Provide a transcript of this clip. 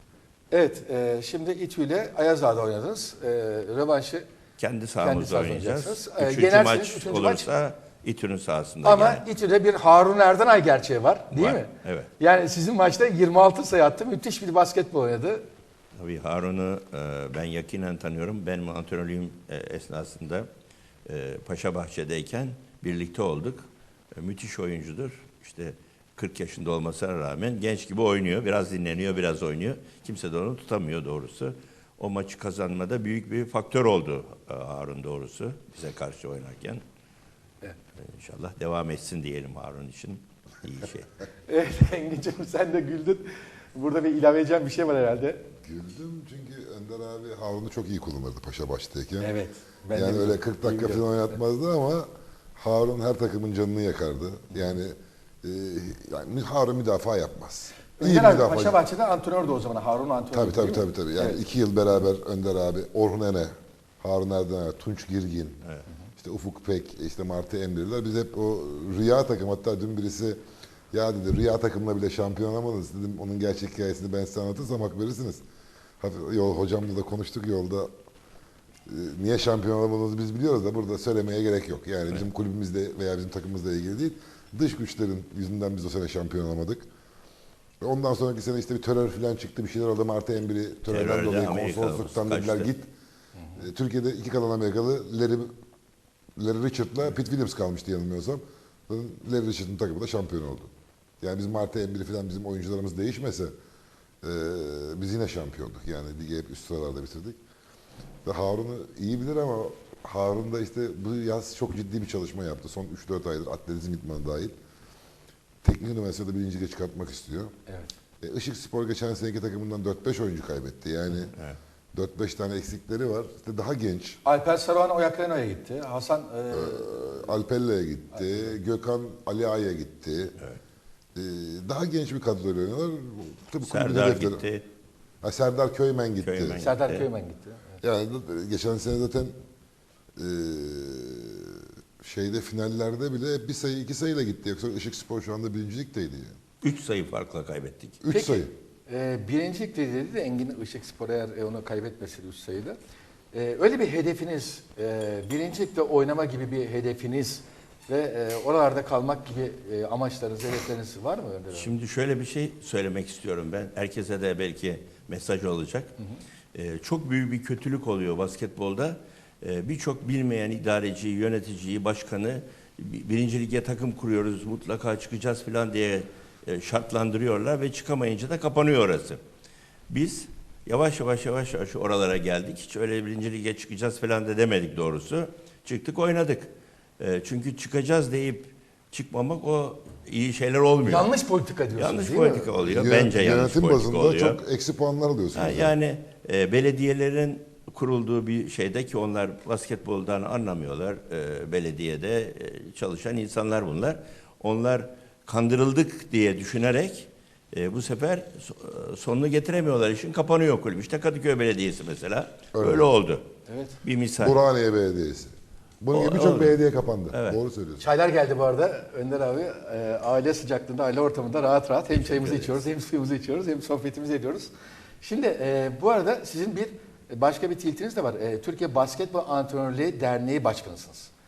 Evet, e, şimdi İTÜ ile Ayazağa'da oynadınız. E, rövanşı Kendi sahamızda oynayacağız. Ee, Üçüncü maç üçüncü maç- olursa İTÜ'nün sahasında ama gene. İTÜ'de bir Harun Erdenay gerçeği var değil Var, mi? evet. Yani sizin maçta 26 sayı attı, müthiş bir basketbol oynadı. Tabii Harun'u e, ben yakinen tanıyorum. Benim antrenörlüğüm e, esnasında e, Paşa Bahçe'deyken birlikte olduk. E, müthiş oyuncudur. İşte 40 yaşında olmasına rağmen genç gibi oynuyor. Biraz dinleniyor, biraz oynuyor. Kimse de onu tutamıyor doğrusu. O maçı kazanmada büyük bir faktör oldu e, Harun doğrusu bize karşı oynarken. Evet. E, İnşallah devam etsin diyelim Harun için. İyi şey. Evet Engin'cim sen de güldün. Burada bir ilave edeceğim bir şey var herhalde. Güldüm çünkü Önder abi Harun'u çok iyi kullanırdı Paşa baştayken. Evet. ben yani öyle biliyorum. 40 dakika falan oynatmazdı ama Harun her takımın canını yakardı. Yani, e, yani Harun müdafaa yapmaz. İyi Önder abi müdafaa. Paşa Bahçe'de antrenördü o zaman. Harun antrenördü Tabii tabii tabii tabii. Yani Evet. iki yıl beraber Önder abi, Orhun Ene, Harun Erden, Tunç Girgin, işte Ufuk Pek, işte Martı Emre'ler. Biz hep o Rüya takım hatta dün birisi ya dedi Rüya takımla bile şampiyon olamadınız dedim. Onun gerçek hikayesini ben size anlatırsam hak verirsiniz. Yol, hocamla da konuştuk yolda. Ee, Niye şampiyon olamadığımızı biz biliyoruz da burada söylemeye gerek yok. Yani bizim kulübümüzle veya bizim takımımızla ilgili değil. Dış güçlerin yüzünden biz o sene şampiyon olamadık. Ve Ondan sonraki sene işte bir terör falan çıktı. Bir şeyler oldu. Martı Emri terörden Terörde dolayı Amerikalı konsolosluktan kaçtı. dediler git. E, Türkiye'de iki kalan Amerikalı Larry, Larry Richard'la Pete Williams kalmıştı yanılmıyorsam. Larry Richard'ın takımı da şampiyon oldu. Yani biz Martı Emri falan bizim oyuncularımız değişmese e, biz yine şampiyonduk. Yani ligi hep üst sıralarda bitirdik. Ve Harun'u iyi bilir ama Harun da işte bu yaz çok ciddi bir çalışma yaptı. Son 3-4 aydır atletizm idmanı dahil. Teknik üniversitede birinci lige çıkartmak istiyor. Evet. E, Işık Spor geçen seneki takımından 4-5 oyuncu kaybetti. Yani 4-5 tane eksikleri var. İşte daha genç. Alper Saruhan Oyaklareno'ya gitti. Hasan e, E, Alpelle'ye gitti. Gökhan Ali Ağa'ya gitti. E, daha genç bir kadroyla oynuyorlar. Tabii Serdar gitti. Ha, Serdar Köymen gitti. Köymen. Serdar Evet. Köymen gitti. Yani geçen sene zaten e, şeyde finallerde bile bir sayı iki sayıyla gitti. Yoksa Işık Spor şu anda birincilikteydi. Yani. 3 sayı farkla kaybettik. Üç Peki, sayı. E, birincilik dedi de Engin Işıkspor eğer e, onu kaybetmeseydi 3 sayıda. E, öyle bir hedefiniz, e, birincilikte oynama gibi bir hedefiniz ve e, oralarda kalmak gibi e, amaçlarınız, hedefleriniz var mı Önder? Şimdi şöyle bir şey söylemek istiyorum ben. Herkese de belki mesaj olacak. Ee, çok büyük bir kötülük oluyor basketbolda. Ee, Birçok bilmeyen idareciyi, yöneticiyi, başkanı bi- birinci lige takım kuruyoruz, mutlaka çıkacağız falan diye e, şartlandırıyorlar ve çıkamayınca da kapanıyor orası. Biz yavaş yavaş yavaş yavaş oralara geldik. Hiç öyle birinci lige çıkacağız falan da demedik doğrusu. Çıktık oynadık. Ee, Çünkü çıkacağız deyip çıkmamak o iyi şeyler olmuyor. Yanlış politika diyorsunuz Yanlış değil mi? politika oluyor. Yönet- Bence yanlış Yönetim politika bazında oluyor. çok eksi puanlar alıyorsunuz. Ha, yani e, belediyelerin kurulduğu bir şeyde ki onlar basketboldan anlamıyorlar. E, belediyede e, çalışan insanlar bunlar. Onlar kandırıldık diye düşünerek e, bu sefer e, sonunu getiremiyorlar. işin kapanıyor kulüp. İşte Kadıköy Belediyesi mesela Öyle. öyle, oldu. Evet. Bir misal. Burhaniye Belediyesi. Bunun O- gibi birçok belediye kapandı. Evet. Doğru söylüyorsun. Çaylar geldi bu arada Önder abi. E, aile sıcaklığında, aile ortamında rahat rahat hem çayımızı içiyoruz, hem suyumuzu içiyoruz, hem sohbetimizi ediyoruz. Şimdi e, bu arada sizin bir başka bir tiltiniz de var. E, Türkiye Basketbol Antrenörlüğü Derneği Başkanısınız.